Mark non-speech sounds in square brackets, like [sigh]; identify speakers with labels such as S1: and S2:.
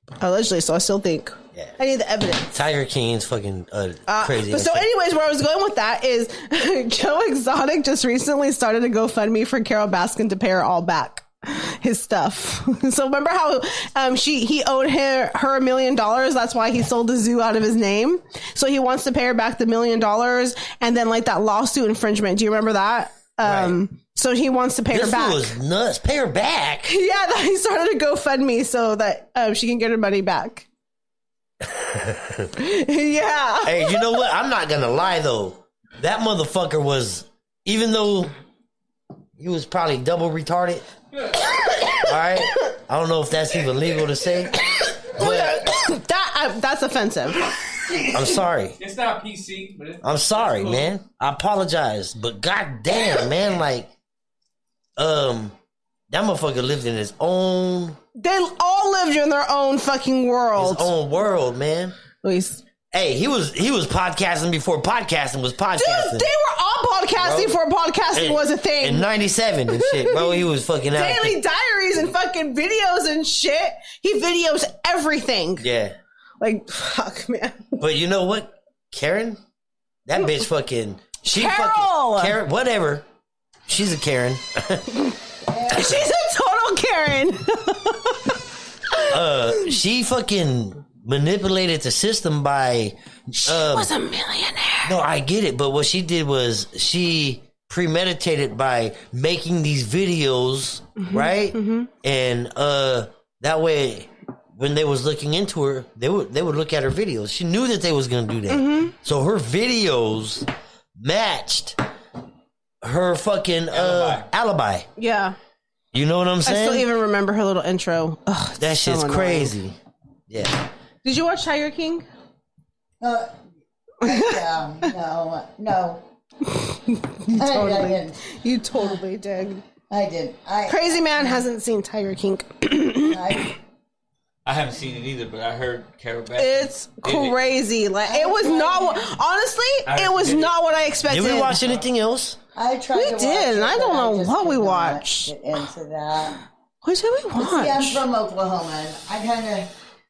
S1: Allegedly, so I still think
S2: Yeah.
S1: I need the evidence.
S2: Tiger King's fucking uh,
S1: Uh,
S2: crazy.
S1: But so, anyways, where I was going with that is [laughs] Joe Exotic just recently started a GoFundMe for Carol Baskin to pay her all back his stuff. [laughs] so remember how um, she he owed her her a million dollars. That's why he sold the zoo out of his name. So he wants to pay her back the million dollars, and then like that lawsuit infringement. Do you remember that? Um, So he wants to pay
S2: this
S1: her
S2: fool
S1: back.
S2: is nuts. Pay her back.
S1: [laughs] yeah, that he started a GoFundMe so that um, she can get her
S2: [laughs]
S1: money back. [laughs] yeah.
S2: hey, you know what? I'm not gonna lie though. That motherfucker was, even though you was probably double
S1: [coughs]
S2: retarded. all right, I don't know if that's even legal to say, but
S1: that I, that's offensive.
S2: I'm sorry.
S3: It's not PC, but it's
S2: I'm sorry, man. I apologize, but goddamn, man, like, um, that motherfucker lived in his own
S1: They all lived in their own fucking
S2: his
S1: world.
S2: own world, man.
S1: Luis.
S2: Hey, he was he was podcasting before podcasting was
S1: Dude,
S2: podcasting.
S1: they were all podcasting
S2: Bro.
S1: before podcasting
S2: Hey,
S1: was a
S2: in
S1: thing.
S2: '97 and shit, bro. He was fucking out.
S1: Daily diaries and fucking videos and shit. He videos everything.
S2: Yeah,
S1: Like fuck, man. [laughs]
S2: but you know what, Karen, that bitch fucking she
S1: Carol!
S2: fucking Karen, whatever. She's a Karen.
S1: She's a
S2: [laughs]
S1: total Karen.
S2: she fucking manipulated the system by
S1: She
S2: Um,
S1: was a millionaire.
S2: No, I get it, but what she did was she premeditated by making these videos,
S1: Mm-hmm,
S2: right? And uh that way when they was looking into her, they would they would look at her videos. She knew that they was going to do that.
S1: Mm-hmm.
S2: So her videos matched her fucking uh alibi.
S1: Yeah.
S2: You know what I'm
S1: I
S2: saying?
S1: still even remember her little intro. Ugh, it's
S2: that
S1: so
S2: shit's
S1: annoying.
S2: crazy. Yeah.
S1: Did you watch Tiger King?
S4: Uh, yeah, no,
S1: [laughs]
S4: no. I, I didn't.
S1: You totally did.
S4: I didn't. I,
S1: Crazy man hasn't seen Tiger [clears throat] King.
S4: I
S5: I haven't seen it either, but I heard Carol Baskin.
S1: It's
S5: did it.
S1: crazy. Like it was not. What, honestly, it was not what I expected.
S2: Did we watch anything else?
S4: I tried.
S1: We
S4: to watch
S1: did,
S4: it,
S1: and I don't
S4: but
S1: know
S4: just
S1: what
S4: could
S1: we
S4: not
S1: watched.
S4: Get into that.
S1: What did we
S4: See, I'm
S1: watch?
S4: from Oklahoma. and I kind of.